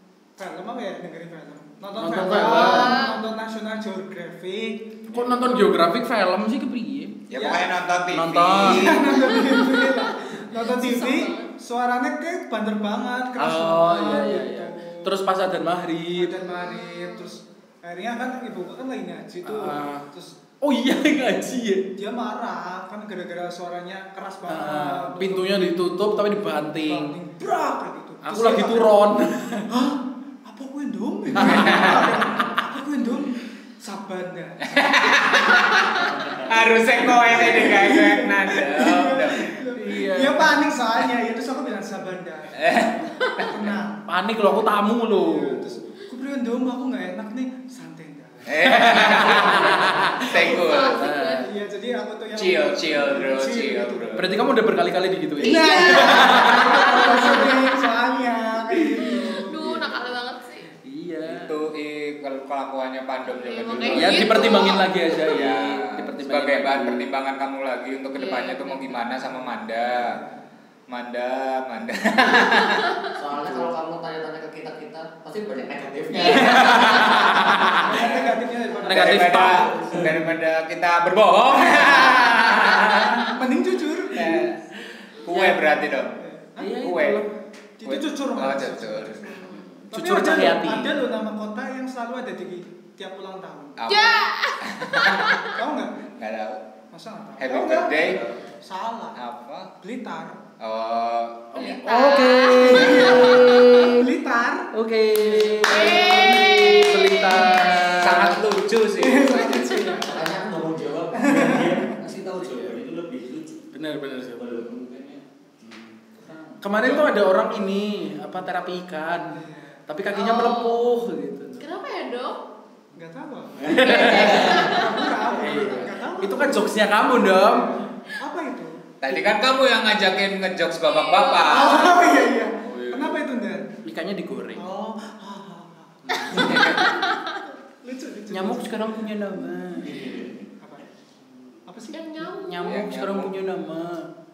film apa ya dengerin film nonton, Nonton film, film. nonton National Geographic Kok nonton geografik film sih kepriye? Ya pokoknya nonton TV. Nonton. nonton TV lah. nonton TV Susah banget. suaranya kayak bander banget keras Oh banget iya iya iya. gitu. Terus pas adzan maghrib. dan marif terus akhirnya kan ibu kan lagi ngaji tuh Ah. terus Oh iya ngaji ya. dia marah kan gara-gara suaranya keras banget Ah, pintunya ditutup tapi dibanting. Banting, brak gitu Aku Terus lagi dia- turun. Hah? Apa kue dong? Apa kue dong? Sabanda. Harusnya kowe sih digagak nada. Iya. Dia panik soalnya, ya terus aku bilang Sabanda. Eh. Tenang. Panik loh aku tamu loh. Iya, Terus aku beri dong, aku nggak enak nih, santai dah. Eh. Stay cool. Nah. Iya, jadi aku tuh yang Oh, eh. Chill, chill bro, chill gitu. bro. Berarti kamu udah berkali-kali digituin. Iya. Aku sedih soalnya kayak gitu. Duh, nakal banget sih. Iya. itu eh, kel- kelakuannya pandem Iya, juga dulu. makanya. Ya Gitu. dipertimbangin lagi aja ya. Ya, Dipertimbangin Nah, sebagai bahan lagi. pertimbangan kamu lagi untuk kedepannya Iya, tuh mau bener. gimana sama Manda. Manda, Manda. Soalnya kalau kamu tanya-tanya ke kita kita pasti banyak Iya. negatifnya. Iya. Ada Negatifnya daripada Negatif, daripada, Pak. daripada kita berbohong. mending jujur. Eh, Eh, Kue berarti dong. Hah? Iya, Kue. itulah. Itu cucur, Oh, Mas. cucur. Tapi Jujur ada, cari hati. ada loh nama kota yang selalu ada di tiap ulang tahun. Apa? Ya. Tahu nggak? Nggak tahu. Masa nggak tahu? Happy Tahu nggak? birthday. Salah. Apa? Blitar. Oh, Iya. Oke. Blitar. Oke. Yeay. Selitan. sangat lucu sih. Makanya aku nggak mau jawab. Kasih tahu jawab itu lebih lucu. Benar benar sih. Kalau kamu kayaknya, hmm, Kemarin tuh ada orang ini apa terapi ikan. Tapi kakinya Oh. melepuh gitu. Kenapa ya, Dok? Nggak tahu. apa. Nggak tahu. Nggak tahu. Itu kan jokesnya kamu dong. Apa itu? Tadi kan kamu yang ngajakin ngejokes bapak-bapak. Oh iya iya. Oh, iya. Kenapa itu Ndan? Ikannya digoreng. Oh. ah, ah, ah. lucu lucu Nyamuk sekarang punya nama. apa apa sih yang nyamuk Nyamuk Iya, sekarang nyamuk. punya nama.